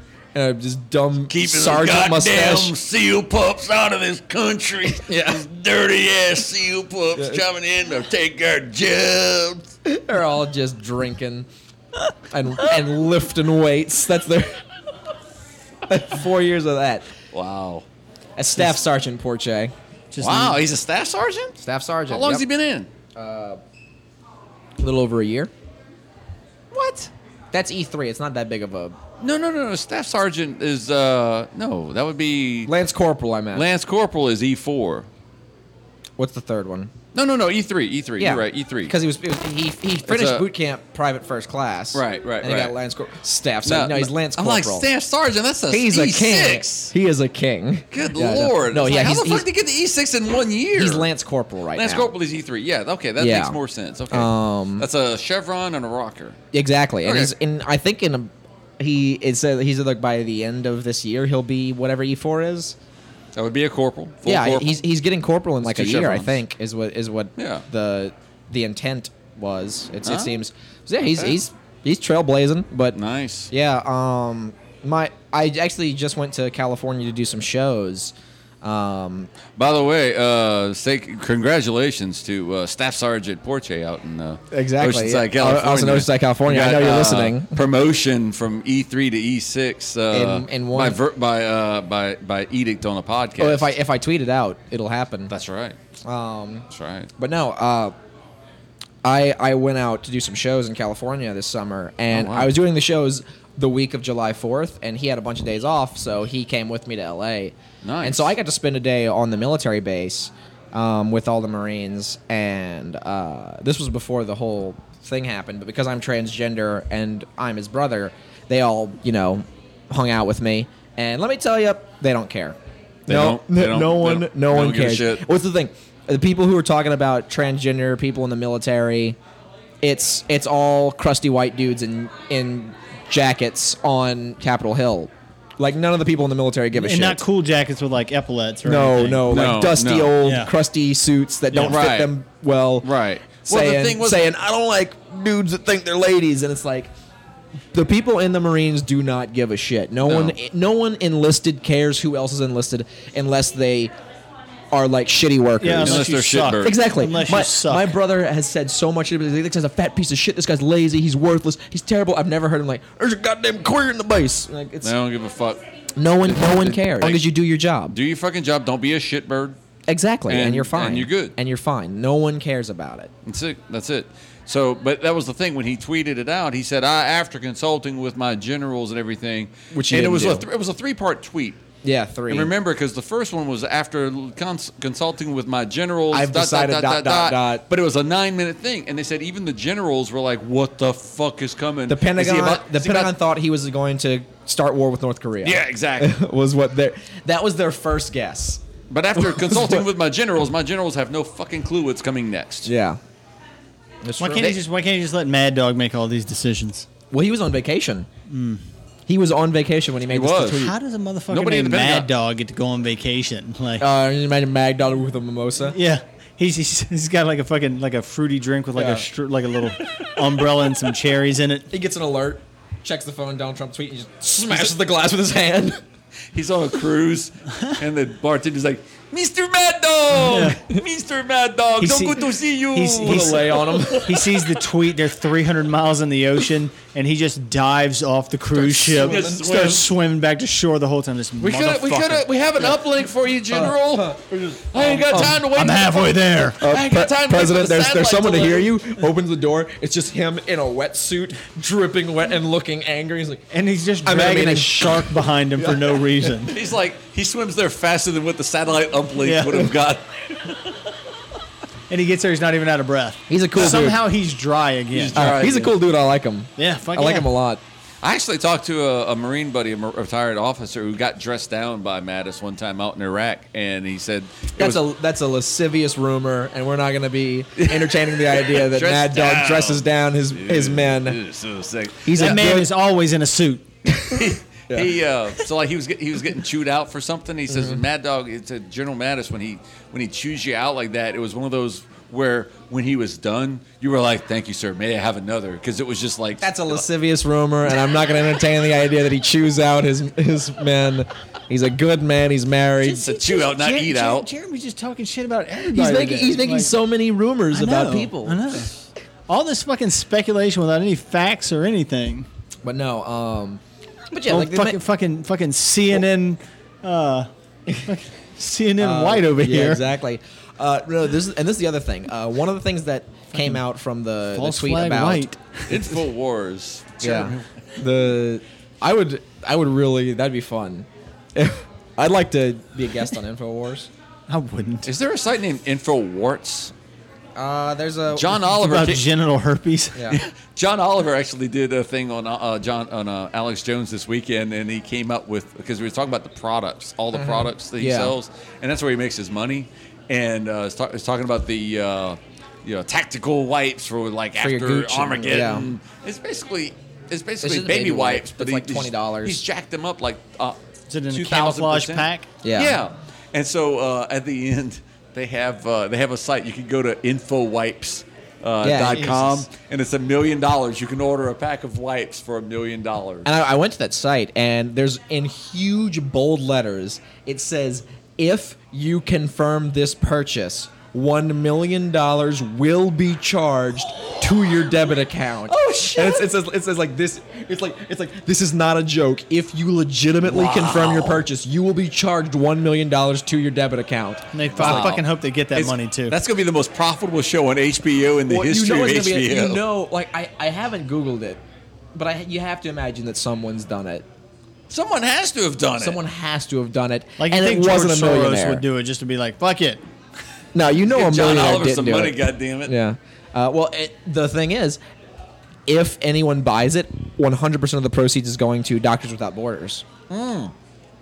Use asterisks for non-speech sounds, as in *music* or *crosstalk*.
and a just dumb keeping the sergeant goddamn mustache. seal pups out of this country. *laughs* Yeah. These dirty ass seal pups coming in to take our jobs. They're all just drinking and and lifting weights. That's their four years of that. Wow. A staff sergeant, Porche. Just Wow, he's a staff sergeant? Staff sergeant. How long has he been in? A little over a year. What? That's E3. It's not that big of a No, no, no, no. Staff sergeant is uh no, that would be lance corporal. I meant. Lance Corporal is E four. What's the third one? No, no, no, E three, E three. You're right, E three. Because he was, it was- he, he finished a- boot camp private first class. Right, right, And he right. got lance corporal staff. So no, he's lance I'm corporal. like staff sergeant. That's a he's a king. E6. He is a king. Good Yeah, I know. lord. No, It's yeah, like, he's, how the he's, fuck did he get the E six in one year? he's lance corporal right Lance now. Corporal is E3. Yeah, okay, that Yeah. makes more sense. Okay, Um, that's a chevron and a rocker. Exactly, and Okay. he's in. I think in a, he it says he's like by the end of this year he'll be whatever E four is. That would be a corporal. full yeah, corporal. he's he's getting corporal in like two a year, I chevrons. think, is what is what Yeah. the the intent was. It's, Huh? It seems. So yeah, he's Okay. he's he's trailblazing, but nice. Yeah. Um. My I actually just went to California to do some shows. Um. By the way, uh, say congratulations to uh, Staff Sergeant Porche out in uh, Exactly, Oceanside, yeah. I- I California. uh, was in Oceanside, California. I know you're listening. Promotion from E3 to E6 uh, In- in one- by ver- by, uh, by by edict on a podcast. Oh, if I if I tweet it out, it'll happen. that's right, Um. that's right. But no. Uh. I I went out to do some shows in California this summer, and Oh, wow. I was doing the shows the week of July fourth, and he had a bunch of days off, so he came with me to L.A. Nice. And so I got to spend a day on the military base um, with all the Marines, and uh, this was before the whole thing happened. But because I'm transgender and I'm his brother, they all you know hung out with me, and let me tell you, they don't care. They no, don't- no- they don't- no they one, don't- no they one don't give a cares. shit. What's the thing? The people who are talking about transgender people in the military, it's it's all crusty white dudes in in jackets on Capitol Hill Like none of the people in the military give a and shit. not cool jackets with like epaulets or no, anything. no, No, like dusty no. old, Yeah. crusty suits that don't Yeah. Right. fit them well. Right. Well, the Saying, thing was- saying, I don't like dudes that think they're ladies, and it's like the people in the Marines do not give a shit. No, No. one, no one enlisted cares who else is enlisted unless they are like shitty workers. Yeah, unless, Unless you they're suck. shitbirds. Exactly. Unless my, you suck. my brother has said so much. This guy's a fat piece of shit. This guy's lazy. He's worthless. He's terrible. I've never heard him like, there's a goddamn queer in the base. Like, it's, They no. don't give a fuck. one, no one cares. As long as you do your job. Do your fucking job. Don't be a shitbird. Exactly, and, And- you're fine. and you're good. And you're fine. No one cares about it. That's it. That's it. So, but that was the thing when he tweeted it out. He said, "I, after consulting with my generals and everything, Which he and it didn't was a do. th- it was a three part tweet. Yeah, three. And remember, because the first one was after cons- consulting with my generals. I've decided dot, dot, dot. But it was a nine minute thing, and they said even the generals were like, "What the fuck is coming?" the Is he Pentagon. about- the is he about- Pentagon thought he was going to start war with North Korea. yeah, exactly. *laughs* was what their that was their first guess. But *laughs* after consulting with my generals, my generals have no fucking clue what's coming next. Yeah. Why can't, he just, why can't he just let Mad Dog make all these decisions? Well, he was on vacation. He was on vacation when Hmm. he made He this was. tweet. How does a motherfucker Nobody in named the Pentagon- Mad Dog get to go on vacation? *laughs* Like, Uh, you made a mag dollar with a mimosa. yeah, he's, he's he's got like a fucking like a fruity drink with like Yeah. a str- like a little *laughs* umbrella and some cherries in it. He gets an alert, checks the phone, Donald Trump tweet, and he just smashes the glass with his *laughs* hand. He's on *laughs* a cruise, and the bartender's like, "Mr. Mad Dog, Mr. Mad Dog, He so see- good to see you." he's- Put a lay on him. He sees the tweet. They're 300 miles in the ocean, and he just dives off the cruise ship, swimming. starts swimming back to shore the whole time. This we could, we could, we have an uplink for you, Uh, General. I ain't got time to wait. um, I'm for halfway the fucking- there. *laughs* Uh, I ain't got time to wait for President, the there's there's satellite someone to hear load. you. Opens the door. It's just him in a wetsuit, dripping wet and looking angry. He's like, And he's just I'm at a dragging a meeting. *laughs* shark behind him for no reason. He's like, he swims there faster than what the satellite uplink Yeah. would *laughs* have got. And he gets there, he's not even out of breath. He's a cool dude. Somehow he's dry again. Uh, He's dry. he's a cool dude. I like him. Yeah, fuck I like yeah. him a lot. I actually talked to a, a Marine buddy, a mar- retired officer, who got dressed down by Mattis one time out in Iraq, and he said, it That's was- a that's a lascivious rumor, and we're not going to *laughs* be entertaining the idea that Dressed Mad Dog down. dresses down his his men. It is so sick. He's a a man good- is always in a suit. He uh, so like he was get, he was getting chewed out for something. He Mm-hmm. says Mad Dog. It's a General Mattis when he when he chews you out like that. It was one of those where when he was done, you were like, "Thank you, sir. May I have another?" Because it was just like That's a lascivious rumor, and I'm not going to entertain the idea that he chews out his his men. He's a good man. He's married. It's a chew out, not eat out. Jeremy's just talking shit about everybody. He's making he's making so many rumors about I people. know. All this fucking speculation without any facts or anything. But no, um, but yeah, Oh, like they fucking, ma- fucking, fucking CNN, uh, *laughs* CNN White over Uh, yeah, here. exactly. Uh, no, this is, and this is the other thing. Uh, one of the things that came out from the, the False tweet flag about White. It's full wars. *laughs* yeah, the I would I would really that'd be fun. *laughs* I'd like to be a guest on Infowars. I wouldn't. Is there a site named Infowarts? Uh, there's a John It's Oliver. about ca- genital herpes. Yeah. John Oliver actually did a thing on uh, John on uh, Alex Jones this weekend, and he came up with because we were talking about the products, all the products that he Mm-hmm. Yeah. sells, and that's where he makes his money. And uh, he's, ta- he's talking about the uh, you know tactical wipes for like For your after Gucci, Armageddon. It's basically it's basically just baby, baby wipes, wipes, but but it's he- like $20. He's, he's jacked them up like uh, Is it in a 2,000%. camouflage pack? Yeah. yeah. And so uh, at the end, they have uh, they have a site you can go to infowipes. Uh, Yeah, dot com Jesus. and it's a million dollars. You can order a pack of wipes for a million dollars. And I, I went to that site, and there's in huge bold letters, it says, if you confirm this purchase, $1 million will be charged to your debit account. Oh, shit. And it's, it, says, it says, like, this, it's like, it's like, this is not a joke. If you legitimately confirm your purchase, you will be charged $1 million to your debit account. And they, I fucking hope they get that money too. That's gonna be the most profitable show on HBO in the history of it's gonna be- HBO. you know, like, I, I haven't Googled it, but I, you have to imagine that someone's done it. Someone has to have done Someone it. has to have done it. like you and think it George wasn't a Soros millionaire. would do it just to be like, fuck it. No, you know Give a John millionaire Oliver didn't some do money, it. goddammit. Yeah. Uh, well, it, the thing is, if anyone buys it, 100% of the proceeds is going to Doctors Without Borders.